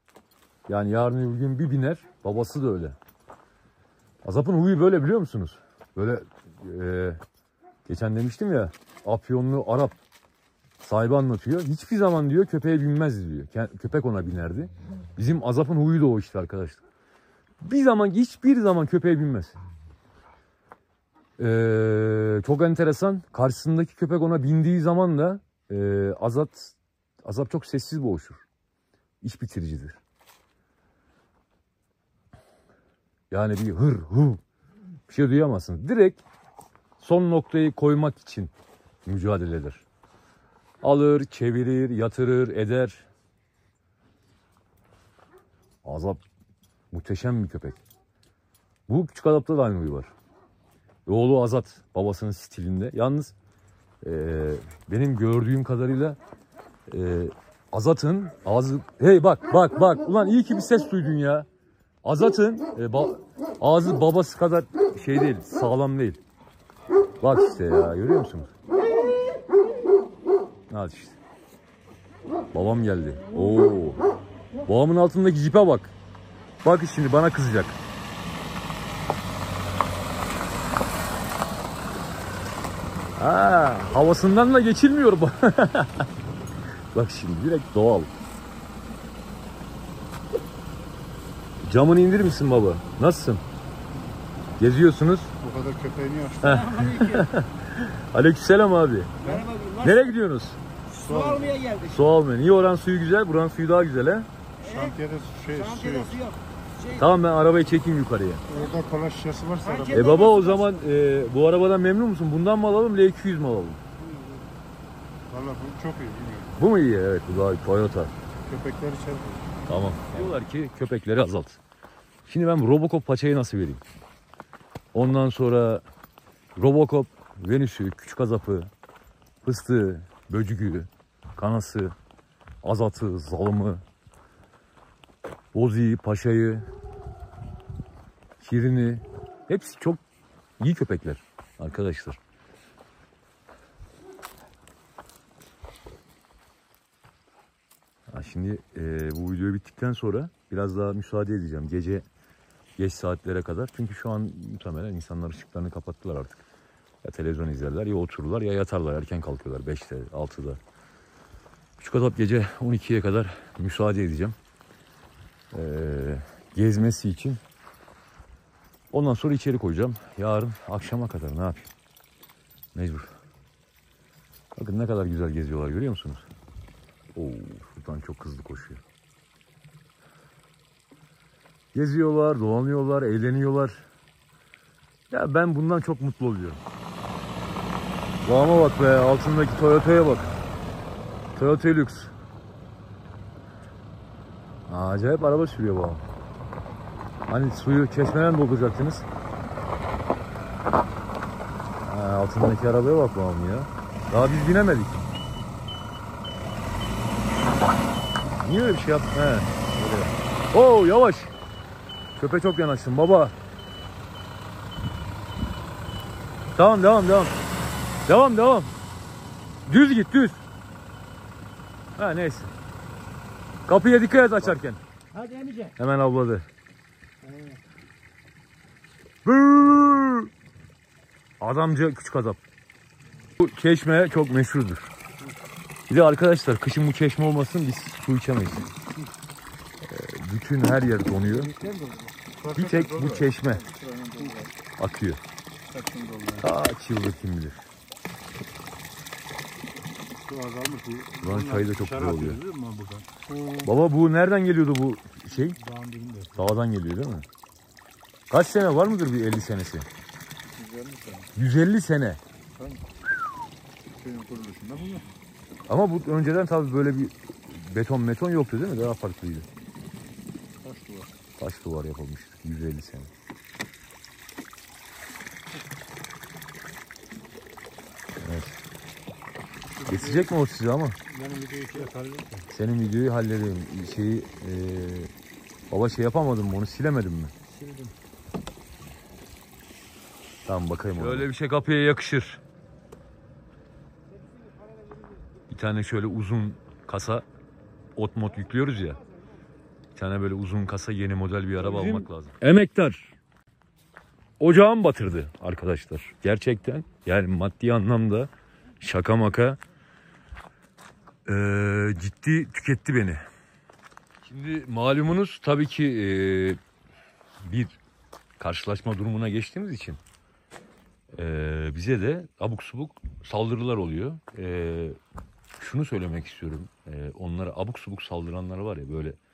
Yani yarın bir gün bir biner, babası da öyle. Azap'ın huyu böyle biliyor musunuz? Böyle e, geçen demiştim ya Afyonlu Arap sahibi anlatıyor. Hiçbir zaman diyor köpeğe binmez diyor. Köpek ona binerdi. Bizim Azap'ın huyu da o işte arkadaşlar. Bir zaman hiçbir zaman köpeğe binmez. Ee, çok enteresan. Karşısındaki köpek ona bindiği zaman da e, Azat Azap çok sessiz boğuşur. İş bitiricidir. Yani bir hır hu bir şey duyamazsınız. Direkt son noktayı koymak için mücadele eder. Alır, çevirir, yatırır, eder. Azap muhteşem bir köpek. Bu küçük adapta da aynı huyu var. Oğlu Azat babasının stilinde. Yalnız eee, benim gördüğüm kadarıyla eee, Azat'ın ağzı... Hey bak bak bak ulan iyi ki bir ses duydun ya. Azat'ın e, ba- ağzı babası kadar şey değil sağlam değil. Bak işte ya görüyor musunuz? Hadi işte. Babam geldi. Oo. Babamın altındaki cipe bak. Bak şimdi bana kızacak. Ha, havasından da geçilmiyor bu. Bak şimdi direkt doğal. Camını indirir misin baba? Nasılsın? Geziyorsunuz. Bu kadar köpeğini açtı. Aleykümselam abi. Merhaba, nasıl? Nereye gidiyorsunuz? Su almaya geldik. Su almaya. Niye oranın suyu güzel? Buranın suyu daha güzel he? Şantiyede şey, su Şantiyede yok. su yok. Tamam ben arabayı çekeyim yukarıya. Orada kola şişesi varsa araba. E baba o zaman e, bu arabadan memnun musun? Bundan mı alalım L200 mi alalım? Valla bu çok iyi bilmiyorum. Bu mu iyi? Evet bu daha. Toyota. Köpekler içer. Tamam. Diyorlar ki köpekleri azalt. Şimdi ben Robocop paçayı nasıl vereyim? Ondan sonra Robocop, Venüs'ü, küçük azapı, fıstığı, böcüğü, kanası, azatı, zalımı, boziyi, paşayı, şirini hepsi çok iyi köpekler arkadaşlar. Şimdi e, bu video bittikten sonra biraz daha müsaade edeceğim. Gece geç saatlere kadar. Çünkü şu an muhtemelen insanlar ışıklarını kapattılar artık. Ya televizyon izlerler ya otururlar ya yatarlar. Erken kalkıyorlar 5'te 6'da. Küçük adap gece 12'ye kadar müsaade edeceğim. Ee, gezmesi için. Ondan sonra içeri koyacağım. Yarın akşama kadar ne yapayım? Mecbur. Bakın ne kadar güzel geziyorlar görüyor musunuz? Oo, şuradan çok hızlı koşuyor. Geziyorlar, dolanıyorlar, eğleniyorlar. Ya ben bundan çok mutlu oluyorum. Babama bak be, altındaki Toyota'ya bak. Toyota Lux. Acayip araba sürüyor babam. Hani suyu çeşmeden dolduracaktınız. Ha, altındaki arabaya bak babam ya. Daha biz binemedik. Niye öyle bir şey yaptın? He. Öyle. Oo yavaş. Köpe çok yanaştın baba. Tamam devam devam. Devam devam. Düz git düz. Ha neyse. Kapıya dikkat et açarken. Hadi emice. Hemen avladı. Bıı! Adamca küçük adam. Bu çeşme çok meşhurdur. Bir de arkadaşlar kışın bu çeşme olmasın biz su içemeyiz. Ee, Bütün her yer donuyor. Bir tek bu çeşme akıyor. Kaç yıldır kim bilir. Su azalmış. bu. Ulan çayı da çok güzel oluyor. Baba bu nereden geliyordu bu şey? Dağın dibinde. Dağdan geliyor değil mi? Kaç sene var mıdır bir 50 senesi? Güzel mi sen? 150 sene. Köyün kuruluşunda bunlar. Ama bu önceden tabii böyle bir beton meton yoktu değil mi? Daha farklıydı. Taş duvar. Taş duvar yapılmıştı 150 sene. Geçecek mi o size ama? Benim videoyu şey atarım. Senin videoyu halledeyim. Şeyi eee, baba şey yapamadım mı? Onu silemedim mi? Sildim. Tamam bakayım. Şöyle bir şey kapıya yakışır. Bir tane şöyle uzun kasa ot mod yüklüyoruz ya. Bir tane böyle uzun kasa yeni model bir araba almak lazım. Emektar. Ocağım batırdı arkadaşlar. Gerçekten yani maddi anlamda şaka maka eee, ciddi tüketti beni. Şimdi malumunuz tabii ki eee, bir karşılaşma durumuna geçtiğimiz için ee, bize de abuk subuk saldırılar oluyor. Ee, şunu söylemek istiyorum. Ee, onlara abuk subuk saldıranlara var ya böyle